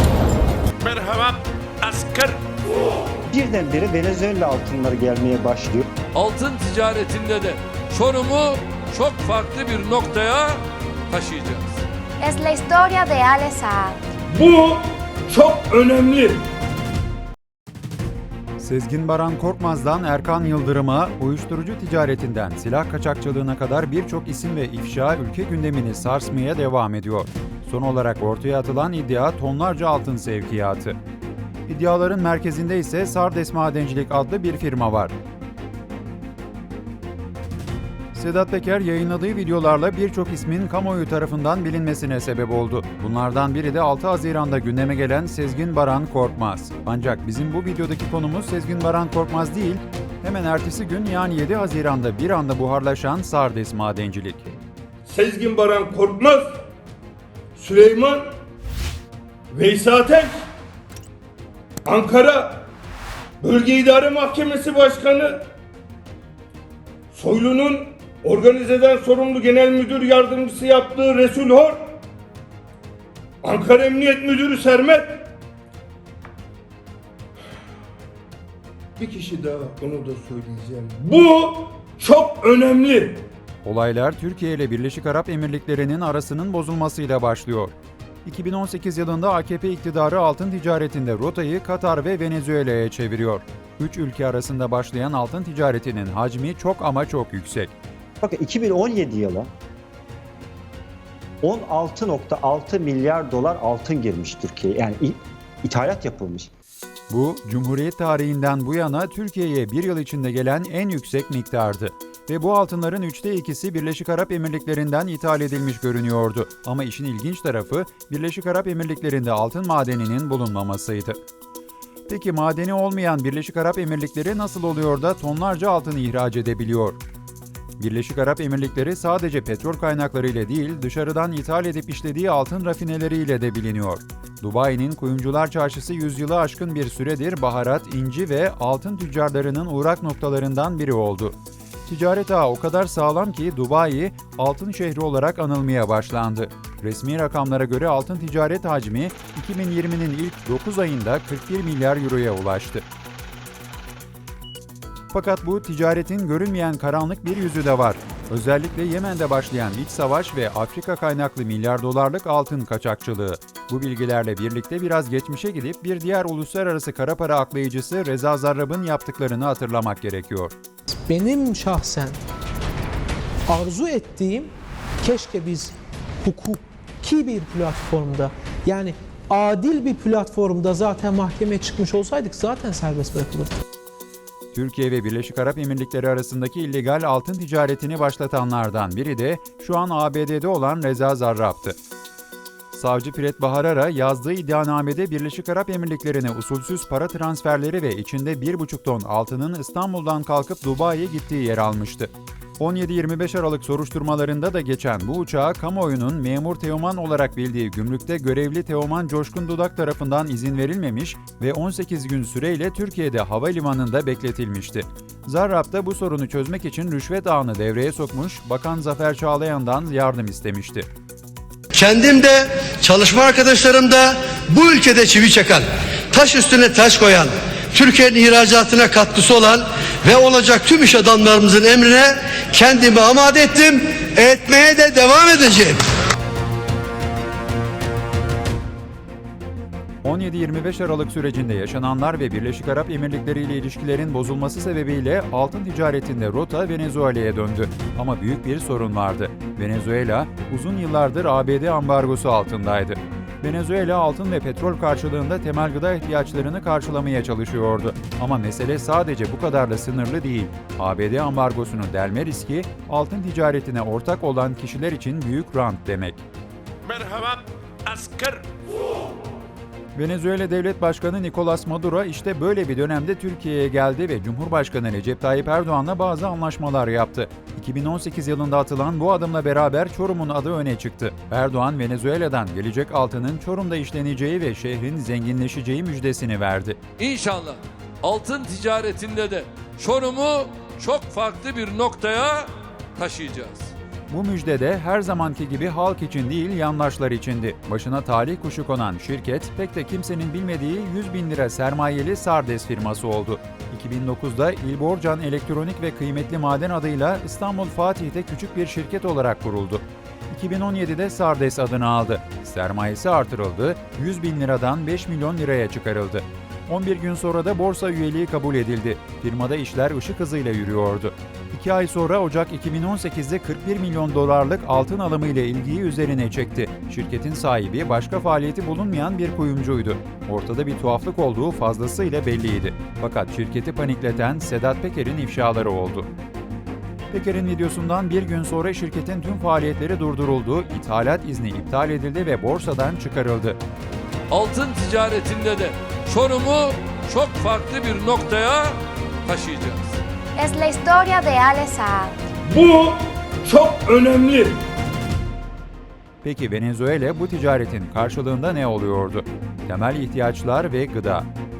Merhaba asker. Birdenbire Venezuela altınları gelmeye başlıyor. altın ticaretinde de Çorum'u çok farklı bir noktaya taşıyacağız. Es la historia de Ale Saad. Bu çok önemli. Sezgin Baran Korkmaz'dan Erkan Yıldırım'a, uyuşturucu ticaretinden silah kaçakçılığına kadar birçok isim ve ifşa ülke gündemini sarsmaya devam ediyor. Son olarak ortaya atılan iddia tonlarca altın sevkiyatı. İddiaların merkezinde ise Sardes Madencilik adlı bir firma var. Sedat Peker yayınladığı videolarla birçok ismin kamuoyu tarafından bilinmesine sebep oldu. Bunlardan biri de 6 Haziran'da gündeme gelen Sezgin Baran Korkmaz. Ancak bizim bu videodaki konumuz Sezgin Baran Korkmaz değil, hemen ertesi gün yani 7 Haziran'da bir anda buharlaşan Sardes Madencilik. Sezgin Baran Korkmaz, Süleyman, Veysel Ateş, Ankara Bölge İdare Mahkemesi Başkanı, Soylu'nun organizeden sorumlu genel müdür yardımcısı yaptığı Resul Hor, Ankara Emniyet Müdürü Sermet, bir kişi daha onu da söyleyeceğim. Bu çok önemli. Olaylar Türkiye ile Birleşik Arap Emirlikleri'nin arasının bozulmasıyla başlıyor. 2018 yılında AKP iktidarı altın ticaretinde rotayı Katar ve Venezuela'ya çeviriyor. Üç ülke arasında başlayan altın ticaretinin hacmi çok ama çok yüksek. Bakın 2017 yılı 16.6 milyar dolar altın girmiş Türkiye'ye. Yani ithalat yapılmış. Bu, Cumhuriyet tarihinden bu yana Türkiye'ye bir yıl içinde gelen en yüksek miktardı. Ve bu altınların üçte ikisi Birleşik Arap Emirlikleri'nden ithal edilmiş görünüyordu. Ama işin ilginç tarafı Birleşik Arap Emirlikleri'nde altın madeninin bulunmamasıydı. Peki madeni olmayan Birleşik Arap Emirlikleri nasıl oluyor da tonlarca altın ihraç edebiliyor? Birleşik Arap Emirlikleri sadece petrol kaynaklarıyla değil, dışarıdan ithal edip işlediği altın rafineleriyle de biliniyor. Dubai'nin Kuyumcular Çarşısı yüzyılı aşkın bir süredir baharat, inci ve altın tüccarlarının uğrak noktalarından biri oldu. Ticaret ağı o kadar sağlam ki Dubai altın şehri olarak anılmaya başlandı. Resmi rakamlara göre altın ticaret hacmi 2020'nin ilk 9 ayında 41 milyar euroya ulaştı. Fakat bu ticaretin görünmeyen karanlık bir yüzü de var. Özellikle Yemen'de başlayan iç savaş ve Afrika kaynaklı milyar dolarlık altın kaçakçılığı. Bu bilgilerle birlikte biraz geçmişe gidip bir diğer uluslararası kara para aklayıcısı Reza Zarrab'ın yaptıklarını hatırlamak gerekiyor. benim şahsen arzu ettiğim keşke biz hukuki bir platformda yani adil bir platformda zaten mahkemeye çıkmış olsaydık zaten serbest bırakılırdı. Türkiye ve Birleşik Arap Emirlikleri arasındaki illegal altın ticaretini başlatanlardan biri de şu an ABD'de olan Reza Zarrab'tı. Savcı Piret Baharara yazdığı iddianamede Birleşik Arap Emirlikleri'ne usulsüz para transferleri ve içinde 1,5 ton altının İstanbul'dan kalkıp Dubai'ye gittiği yer almıştı. 17-25 Aralık soruşturmalarında da geçen bu uçağa kamuoyunun memur Teoman olarak bildiği gümrükte görevli Teoman Coşkun Dudak tarafından izin verilmemiş ve 18 gün süreyle Türkiye'de havalimanında bekletilmişti. Zarrab da bu sorunu çözmek için rüşvet ağını devreye sokmuş, Bakan Zafer Çağlayan'dan yardım istemişti. Kendim de çalışma arkadaşlarım da bu ülkede çivi çakan, taş üstüne taş koyan, Türkiye'nin ihracatına katkısı olan ve olacak tüm iş adamlarımızın emrine kendimi amade ettim, etmeye de devam edeceğim. 17-25 Aralık sürecinde yaşananlar ve Birleşik Arap Emirlikleri ile ilişkilerin bozulması sebebiyle altın ticaretinde rota Venezuela'ya döndü. Ama büyük bir sorun vardı. Venezuela uzun yıllardır ABD ambargosu altındaydı. Venezuela altın ve petrol karşılığında temel gıda ihtiyaçlarını karşılamaya çalışıyordu. Ama mesele sadece bu kadarla sınırlı değil. ABD ambargosunu delme riski altın ticaretine ortak olan kişiler için büyük rant demek. Merhaba asker. Venezuela Devlet Başkanı Nicolas Maduro işte böyle bir dönemde Türkiye'ye geldi ve Cumhurbaşkanı Recep Tayyip Erdoğan'la bazı anlaşmalar yaptı. 2018 yılında atılan bu adımla beraber Çorum'un adı öne çıktı. Erdoğan, Venezuela'dan gelecek altının Çorum'da işleneceği ve şehrin zenginleşeceği müjdesini verdi. İnşallah altın ticaretinde de Çorum'u çok farklı bir noktaya taşıyacağız. Bu müjde de her zamanki gibi halk için değil yandaşlar içindi. Başına talih kuşu konan şirket pek de kimsenin bilmediği 100 bin lira sermayeli Sardes firması oldu. 2009'da İlborcan Elektronik ve Kıymetli Maden adıyla İstanbul Fatih'te küçük bir şirket olarak kuruldu. 2017'de Sardes adını aldı. Sermayesi artırıldı, 100 bin liradan 5 milyon liraya çıkarıldı. 11 gün sonra da borsa üyeliği kabul edildi. Firmada işler ışık hızıyla yürüyordu. 2 ay sonra Ocak 2018'de 41 milyon dolarlık altın alımı ile ilgiyi üzerine çekti. Şirketin sahibi başka faaliyeti bulunmayan bir kuyumcuydu. Ortada bir tuhaflık olduğu fazlasıyla belliydi. Fakat şirketi panikleten Sedat Peker'in ifşaları oldu. Peker'in videosundan bir gün sonra şirketin tüm faaliyetleri durduruldu, ithalat izni iptal edildi ve borsadan çıkarıldı. Altın ticaretinde de Çorum'u çok farklı bir noktaya taşıyacağız. Es la historia de Ale Saab. Bu çok önemli. Peki Venezuela bu ticaretin karşılığında ne oluyordu? Temel ihtiyaçlar ve gıda.